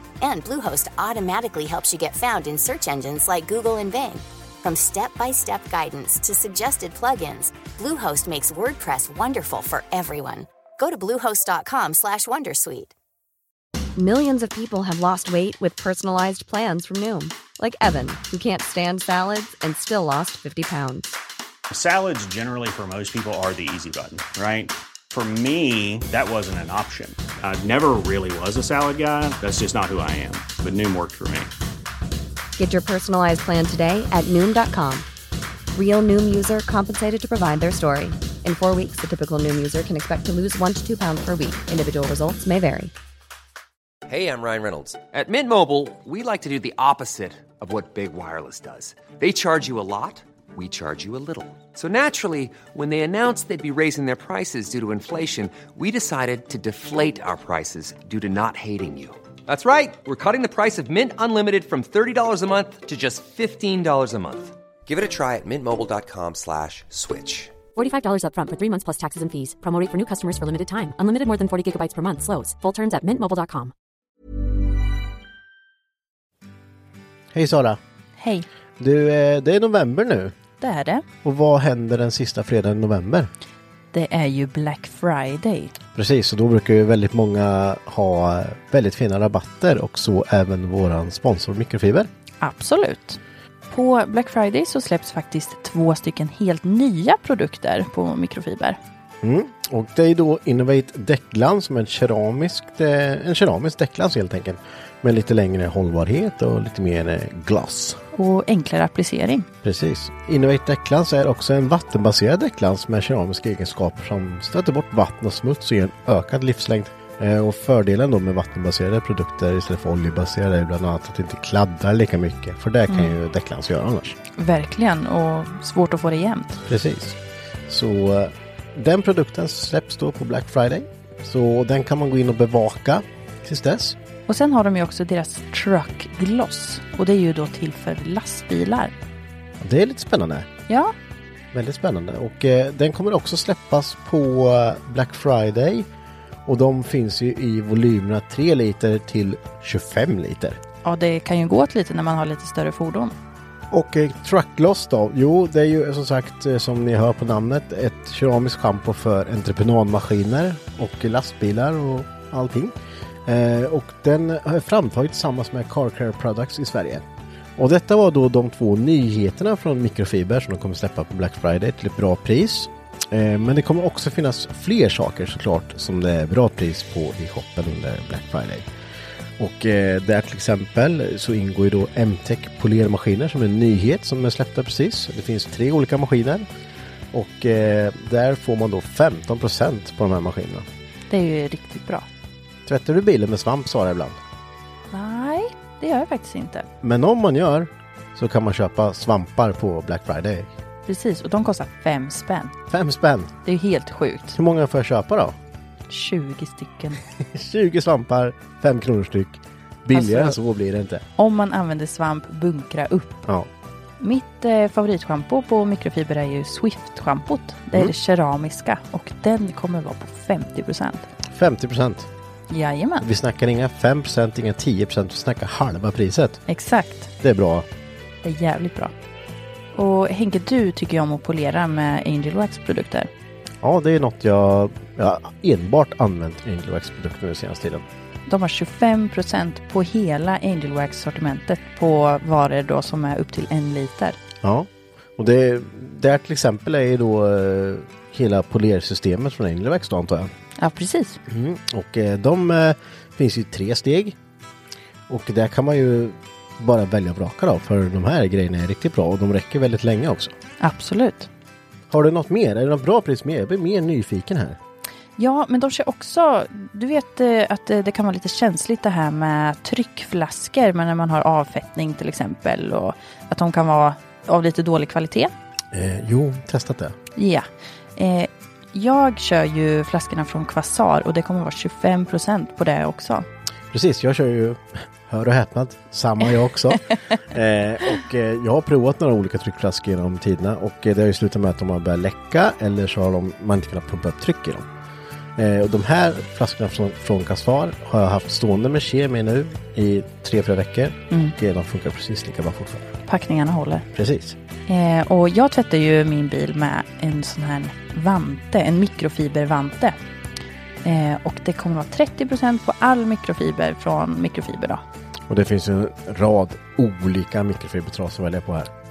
And Bluehost automatically helps you get found in search engines like Google and Bing. From step-by-step guidance to suggested plugins, Bluehost makes WordPress wonderful for everyone. Go to bluehost.com/wondersuite. slash Wondersuite. Millions of people have lost weight with personalized plans from Noom, like Evan, who can't stand salads and still lost 50 pounds. Salads, generally, for most people, are the easy button, right? For me, that wasn't an option. I never really was a salad guy. That's just not who I am. But Noom worked for me. Get your personalized plan today at Noom.com. Real Noom user compensated to provide their story. In four weeks, the typical Noom user can expect to lose one to two pounds per week. Individual results may vary. Hey, I'm Ryan Reynolds. At Mint Mobile, we like to do the opposite of what Big Wireless does. They charge you a lot, we charge you a little. So naturally, when they announced they'd be raising their prices due to inflation, we decided to deflate our prices due to not hating you. That's right. We're cutting the price of Mint Unlimited from $30 a month to just $15 a month. Give it a try at mintmobile.com slash switch. $45 upfront for three months plus taxes and fees. Promo rate for new customers for limited time. Unlimited more than 40 gigabytes per month. Slows. Full terms at mintmobile.com. Hej Sara! Hej, Du, eh, det är november nu. det är det. Och vad händer den sista fredagen i november? Det är ju Black Friday. Precis, och då brukar ju väldigt många ha väldigt fina rabatter och så även våran sponsor Mikrofiber. Absolut. På Black Friday så släpps faktiskt två stycken helt nya produkter på mikrofiber. Mm. Och det är då Innovate däcklans som är en keramisk, eh, en keramisk däcklans helt enkelt. Med lite längre hållbarhet och lite mer eh, glass. Och enklare applicering. Precis. Innovate däcklans är också en vattenbaserad däcklans med keramiska egenskaper som stöter bort vatten och smuts och ger en ökad livslängd. Eh, Och fördelen då med vattenbaserade produkter istället för oljebaserade är bland annat att det inte kladdar lika mycket. För det kan ju däcklans göra annars. Verkligen, och svårt att få det jämnt. Precis. Så eh, den produkten släpps då på Black Friday. Så den kan man gå in och bevaka tills dess. Och sen har de ju också deras Truck Gloss. Och det är ju då till för lastbilar. Det är lite spännande. Ja, Väldigt spännande. Och eh, den kommer också släppas på eh, Black Friday. Och de finns ju i volymerna 3 liter till 25 liter. ja det kan ju gå åt lite när man har lite större fordon. Och eh, Truckloss då? Jo, det är ju som sagt eh, som ni hör på namnet ett keramiskt schampo för entreprenadmaskiner och lastbilar och allting. Eh, och den är framtagen tillsammans med Car Care Products i Sverige. Och detta var då de två nyheterna från Mikrofiber som de kommer släppa på Black Friday till ett bra pris. Eh, men det kommer också finnas fler saker såklart som det är bra pris på i shoppen under Black Friday. Och eh, där till exempel så ingår ju då MTech polermaskiner som är en nyhet som är släppta precis. Det finns tre olika maskiner. Och eh, där får man då 15% på de här maskinerna. Det är ju riktigt bra. Tvättar du bilen med svamp Sara ibland? Nej, det gör jag faktiskt inte. Men om man gör så kan man köpa svampar på Black Friday. Precis, och de kostar fem spänn. Fem spänn. Det är ju helt sjukt. Hur många får jag köpa då? 20 stycken. 20 svampar, 5 kronor styck. Billigare Alltså- än så blir det inte. Om man använder svamp, bunkra upp. Ja, Mitt eh, favoritschampo på mikrofiber är ju Swift-schampot. Det är Mm. det keramiska och den kommer vara på 50%. 50%. Jajamän, Vi snackar inga 5%, inga 10%. Vi snackar halva priset. exakt. Det är bra. Det är jävligt bra. Och Henke, du tycker ju om att polera med Angel Wax produkter. Ja, det är något jag, jag enbart använt Angel Wax produkter den senaste tiden. De har 25% på hela Angel Wax sortimentet på varor då som är upp till en liter. Ja, och det där till exempel är ju då eh, hela polersystemet från Angel Wax då antar jag. Ja, precis. Mm. Och eh, de eh, finns ju i tre steg. Och där kan man ju bara välja och vraka då, för de här grejerna är riktigt bra och de räcker väldigt länge också. Absolut. Har du något mer? Är det något bra pris mer? Jag blir mer nyfiken här. Ja, men de kör också... Du vet eh, att eh, det kan vara lite känsligt det här med tryckflaskor, men när man har avfettning till exempel och att de kan vara av lite dålig kvalitet. Eh, jo, testat det. Ja. Eh, jag kör ju flaskorna från Quasar och det kommer vara 25 på det också. Precis, jag kör ju, hör och häpnad, samma jag också. eh, och eh, jag har provat några olika tryckflaskor genom tiderna och eh, det har ju slutat med att de har börjat läcka eller så har de, man inte kunnat pumpa upp tryck i dem. Eh, och de här flaskorna från, från Caspar har jag haft stående med kemi nu i tre, fyra veckor. Och eh, de funkar precis lika bra fortfarande. Packningarna håller. Precis. Eh, och jag tvättar ju min bil med en sån här vante, en mikrofibervante. Eh, och det kommer vara 30% på all mikrofiber från mikrofiber då. Och det finns en rad olika mikrofibertras att välja på här.